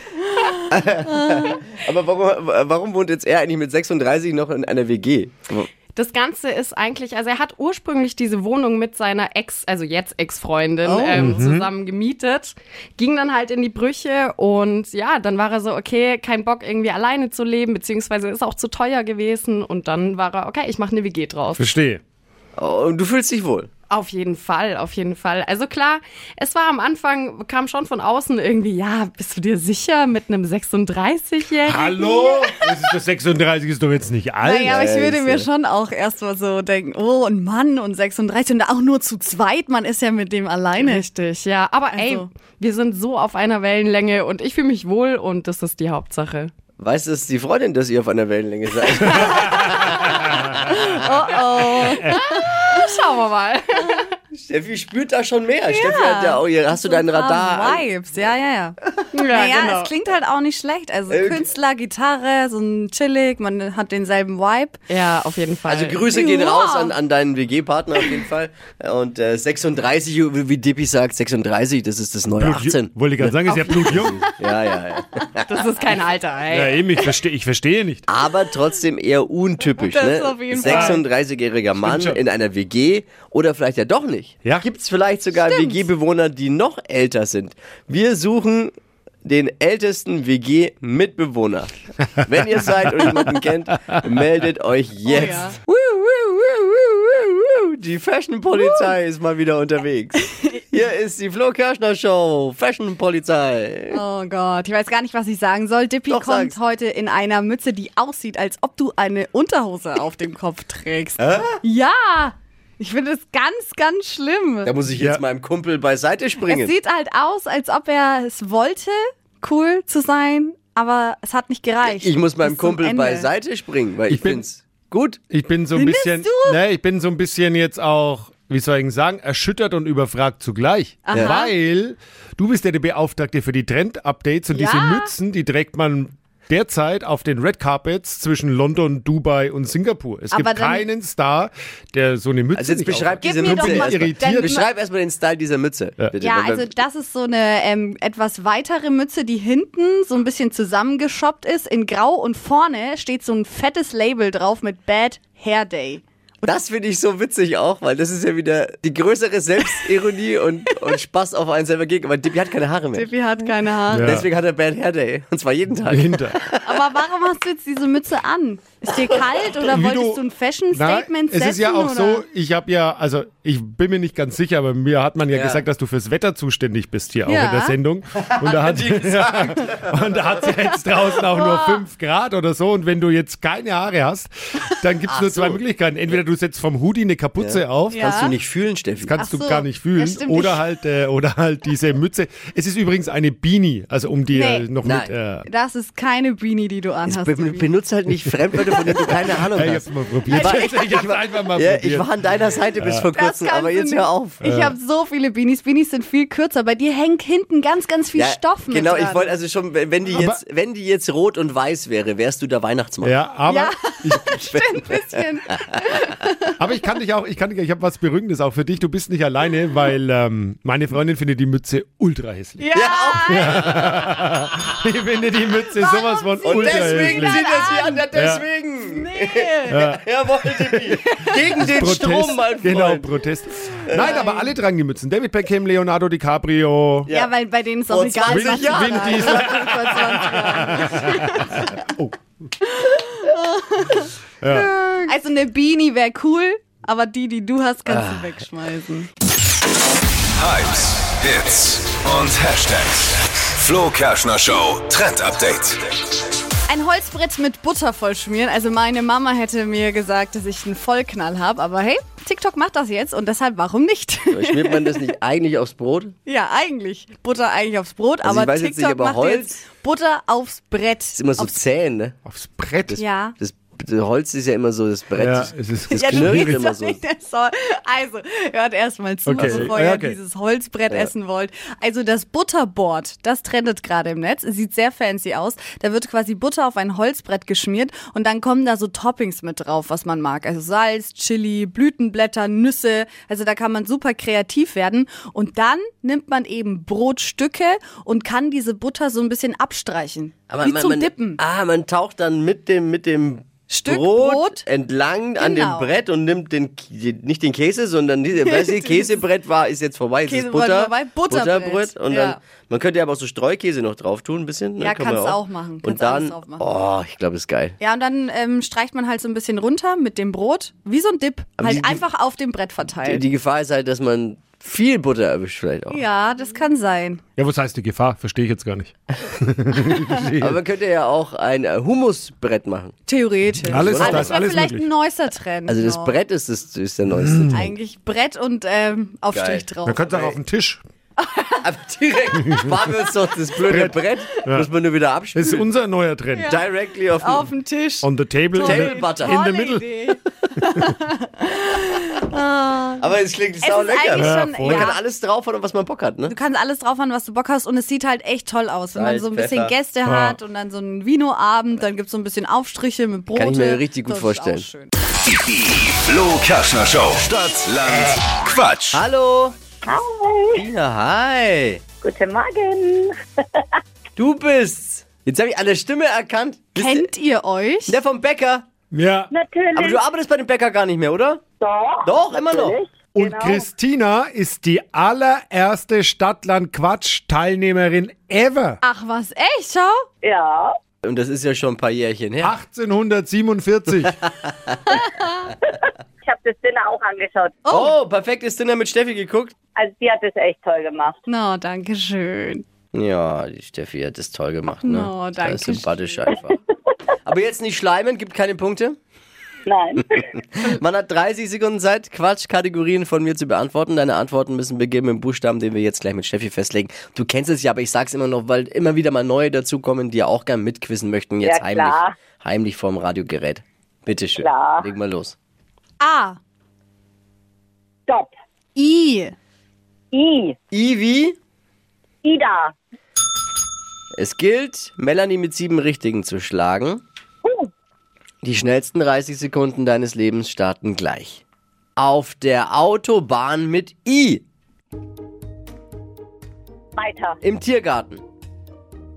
Aber warum, warum wohnt jetzt er eigentlich mit 36 noch in einer WG? Das Ganze ist eigentlich, also er hat ursprünglich diese Wohnung mit seiner Ex, also jetzt Ex-Freundin, Oh. ähm, zusammen gemietet, ging dann halt in die Brüche und ja, dann war er so, okay, kein Bock irgendwie alleine zu leben, beziehungsweise ist auch zu teuer gewesen und dann war er, okay, ich ne mache eine WG draus. Verstehe. Oh, und du fühlst dich wohl. Auf jeden Fall, auf jeden Fall. Also klar, es war am Anfang, kam schon von außen irgendwie, ja, bist du dir sicher mit einem 36-Jährigen? Hallo? Das ist doch 36 ist doch jetzt nicht alt. Naja, aber ich würde Scheiße. mir schon auch erst mal so denken, oh, ein Mann und 36 und auch nur zu zweit, man ist ja mit dem alleine. Richtig, ja. Aber ey, Also- wir sind so auf einer Wellenlänge und ich fühle mich wohl und das ist die Hauptsache. Weiß es die Freundin, dass ihr auf einer Wellenlänge seid? Schauen wir mal. Steffi spürt da schon mehr. Steffi hat ja auch ihr, hast du dein Radar? Ah, an? Vibes, ja, ja, ja. Ja, genau. naja, es klingt halt auch nicht schlecht. Also Äh, Künstler, Gitarre, so ein chillig, man hat denselben Vibe. Ja, auf jeden Fall. Also Grüße gehen Ja. raus an, an deinen WG-Partner auf jeden Fall. Und äh, 36, wie Dippi sagt, 36, das ist das neue 18. Wollte ich gerade sagen, ist ja blutjung. Ja, ja, ja. das ist kein Alter, ey. Ja, eben, ich verstehe, ich verstehe nicht. Aber trotzdem eher untypisch. Das Ne? auf jeden Fall. 36-jähriger Mann schon. in einer WG oder vielleicht ja doch nicht. Ja. Gibt es vielleicht sogar WG-Bewohner, die noch älter sind? Wir suchen den ältesten WG-Mitbewohner. Wenn ihr seid und jemanden kennt, meldet euch jetzt. ja. Wuh, wuh, wuh, wuh, wuh, wuh. Die Fashion-Polizei ist mal wieder unterwegs. Hier ist die Flo Kerschner Show. Fashion-Polizei. Oh Gott, ich weiß gar nicht, was ich sagen soll. Dippy Doch, kommt sag's. heute in einer Mütze, die aussieht, als ob du eine Unterhose auf dem Kopf trägst. Ja, ich finde es ganz, ganz schlimm. Da muss ich jetzt Ja. meinem Kumpel beiseite springen. Es sieht halt aus, als ob er es wollte, cool zu sein, aber es hat nicht gereicht. Ich muss meinem Bis zum Kumpel Ende. beiseite springen, weil ich, Ich bin- find's gut. Ich bin so ein Findest bisschen. du? Ne, ich bin so ein bisschen jetzt auch, wie soll ich denn sagen, erschüttert und überfragt zugleich. Weil du bist ja der Beauftragte für die Trend-Updates und Ja. diese Mützen, die trägt man derzeit auf den Red Carpets zwischen London, Dubai und Singapur. Es Aber gibt dann- keinen Star, der so eine Mütze Also jetzt nicht beschreib Gib diese mir doch Mütze mal- erstmal. Dann- Beschreib erstmal den Style dieser Mütze. Bitte. Ja, Weil- also das ist so eine ähm, etwas weitere Mütze, die hinten so ein bisschen zusammengeschoppt ist in Grau und vorne steht so ein fettes Label drauf mit Bad Hair Day. das finde ich so witzig auch, weil das ist ja wieder die größere Selbstironie und, und Spaß auf einen selber gegen. Weil Dippy hat keine Haare mehr. Dippy hat keine Haare. Ja. Deswegen hat er Bad Hair Day. Und zwar jeden Tag. dahinter. Aber warum hast du jetzt diese Mütze an? Ist dir kalt oder Wie wolltest du ein Fashion Statement Na, setzen? Es ist ja auch oder? so, ich habe ja, also ich bin mir nicht ganz sicher, aber mir hat man ja, Ja. gesagt, dass du fürs Wetter zuständig bist hier auch Ja. in der Sendung. Und da hat und da hat's ja jetzt draußen auch nur Oh. 5 Grad oder so. Und wenn du jetzt keine Haare hast, dann gibt's nur zwei Möglichkeiten. Entweder du setzt vom Hoodie eine Kapuze auf. Ja. Kannst du nicht fühlen, Steffi. Kannst Ach du so, gar nicht ja, fühlen. stimmt. oder halt äh, oder halt diese Mütze. Es ist übrigens eine Beanie, also um die äh, Nee. noch Nein. mit. Äh, Das ist keine Beanie, die du Jetzt anhast. be Dippy. benutzt halt nicht Fremdwörter, von denen du keine Ahnung hey, ich hast. hab's mal probiert. Weil- ich hab's einfach mal Ja, probiert. ich war an deiner Seite bis vor Das kurzem, kannst aber du jetzt nicht. hör auf. Ich habe so viele Beanies. Beanies sind viel kürzer. Bei dir hängt hinten ganz, ganz viel Ja, Stoff mit genau, dran. ich wollte also schon, wenn wenn die, Aber- jetzt, wenn die jetzt rot und weiß wäre, wärst du der Weihnachtsmann. ja, aber Ja. ich, Stimmt, ein bisschen. Aber ich kann dich auch, ich kann dich, ich habe was Berührendes auch für dich. Du bist nicht alleine, weil ähm, meine Freundin findet die Mütze ultra hässlich. Ja, Ich finde die Mütze sowas von Und ultra deswegen hässlich. zieht er sie an, ja, deswegen. Jawohl, Tippi. Gegen den Strom, mein Freund. genau, Protest. Nein, aber alle dran die Mützen. David Beckham, Leonardo DiCaprio. ja. weil bei denen ist auch Vor egal, 20 was die Jahren. sagen. Vin Diesel. Vor 20 Jahren. Oh. Also eine Beanie wäre cool, aber die, die du hast, kannst Ah. du wegschmeißen. Hypes, Hits und Hashtags. Flo Kerschner Show Trend Update. Ein Holzbrett mit Butter vollschmieren. Also meine Mama hätte mir gesagt, dass ich einen Vollknall habe, aber hey, TikTok macht das jetzt und deshalb warum nicht? Schmiert man das nicht eigentlich aufs Brot? ja, eigentlich. Butter eigentlich aufs Brot, Also ich aber weiß jetzt TikTok nicht, aber macht Holz- jetzt Butter aufs Brett. Ist immer so aufs zäh, ne? Aufs Brett. ja. Das, das Holz ist ja immer so, das Brett. Ja, es ist Das ja, du knirrt willst immer doch so. nicht, das soll. Also, hört erstmal zu, Okay. bevor Ja, ihr okay. dieses Holzbrett essen wollt. Also das Butterboard, das trendet gerade im Netz. Es Sieht sehr fancy aus. Da wird quasi Butter auf ein Holzbrett geschmiert und dann kommen da so Toppings mit drauf, was man mag. Also Salz, Chili, Blütenblätter, Nüsse. Also da kann man super kreativ werden. Und dann nimmt man eben Brotstücke und kann diese Butter so ein bisschen abstreichen. Wie man, zum man, Dippen. Ah, man taucht dann mit dem, mit dem Stück Brot, Brot. entlang an dem Genau. Brett und nimmt den, K- nicht den Käse, sondern diese, weißt du, Käsebrett war, ist jetzt vorbei, jetzt ist Käsebrot Butter, vorbei, Butterbrett. Butterbrot und dann, Ja. man könnte ja aber auch so Streukäse noch drauf tun, ein bisschen. Ne? Ja, man kannst auch machen, Und kannst alles dann, drauf machen. oh, ich glaube, das ist geil. Ja, und dann ähm, streicht man halt so ein bisschen runter mit dem Brot, wie so ein Dip, halt die- die- einfach auf dem Brett Die, verteilt. die Gefahr ist halt, dass man viel Butter erwischt vielleicht auch. ja, das kann sein. Ja, was heißt die Gefahr? Verstehe ich jetzt gar nicht. Aber man könnte ja auch ein äh, Humusbrett machen. Theoretisch. Alles ist Aber das, das wäre alles vielleicht möglich. ein neuester Trend. Also das noch. Brett ist, das, ist der neueste Trend. Eigentlich Brett und ähm, Aufstrich drauf. Man könnte es auch auf den Tisch. Aber direkt sparen wir uns doch das blöde Brett, muss man nur wieder Das ist abspielen. unser neuer Trend. Directly auf, auf den den Tisch. On the table. Table Oh, in butter. the, in the Tolle middle. Idee. Aber es klingt Es sau ist lecker. eigentlich Man schon, voll. ja, kann alles drauf haben, was man Bock hat, ne? Du kannst alles drauf haben, was du Bock hast und es sieht halt echt toll aus. Wenn man Salz, so ein bisschen Pfeffer. Gäste hat und dann so einen Vinoabend, dann gibt's so ein bisschen Aufstriche mit Brote. Kann ich mir richtig gut das vorstellen. Ist auch schön. Die Flo Kerschner Show. Stadt, Land, Quatsch. Hallo. Hi. Ja, hi. Guten Morgen. Du bist's. Jetzt habe ich an der Stimme erkannt. Bist Kennt ihr euch? du der vom Bäcker? Ja. Natürlich. Aber du arbeitest bei dem Bäcker gar nicht mehr, oder? doch. Doch, immer noch. Natürlich. Und Christina ist die allererste Stadtland-Quatsch-Teilnehmerin ever. Ach was, echt, schau. Ja. Und das ist ja schon ein paar Jährchen Ah, her. 1847. Ich habe das Dinner auch angeschaut. Oh, perfektes Dinner mit Steffi geguckt. Also die hat es echt toll gemacht. Na, danke schön. Ja, die Steffi hat das toll gemacht, ne? Oh, Das danke ist sympathisch einfach. Aber jetzt nicht schleimen, gibt keine Punkte. Nein. Man hat 30 Sekunden Zeit, Quatschkategorien von mir zu beantworten. Deine Antworten müssen beginnen mit dem Buchstaben, den wir jetzt gleich mit Steffi festlegen. Du kennst es ja, aber ich sag's immer noch, weil immer wieder mal neue dazukommen, die ja auch gern mitquissen möchten. Jetzt Ja, heimlich. klar. Heimlich vorm Radiogerät. Bitteschön. Klar. Leg mal los. A. Stopp. I. I. Ivi, Ida. es gilt, Melanie mit sieben Richtigen zu schlagen. Huh. Die schnellsten 30 Sekunden deines Lebens starten gleich. Auf der Autobahn mit I. Weiter. Im Tiergarten.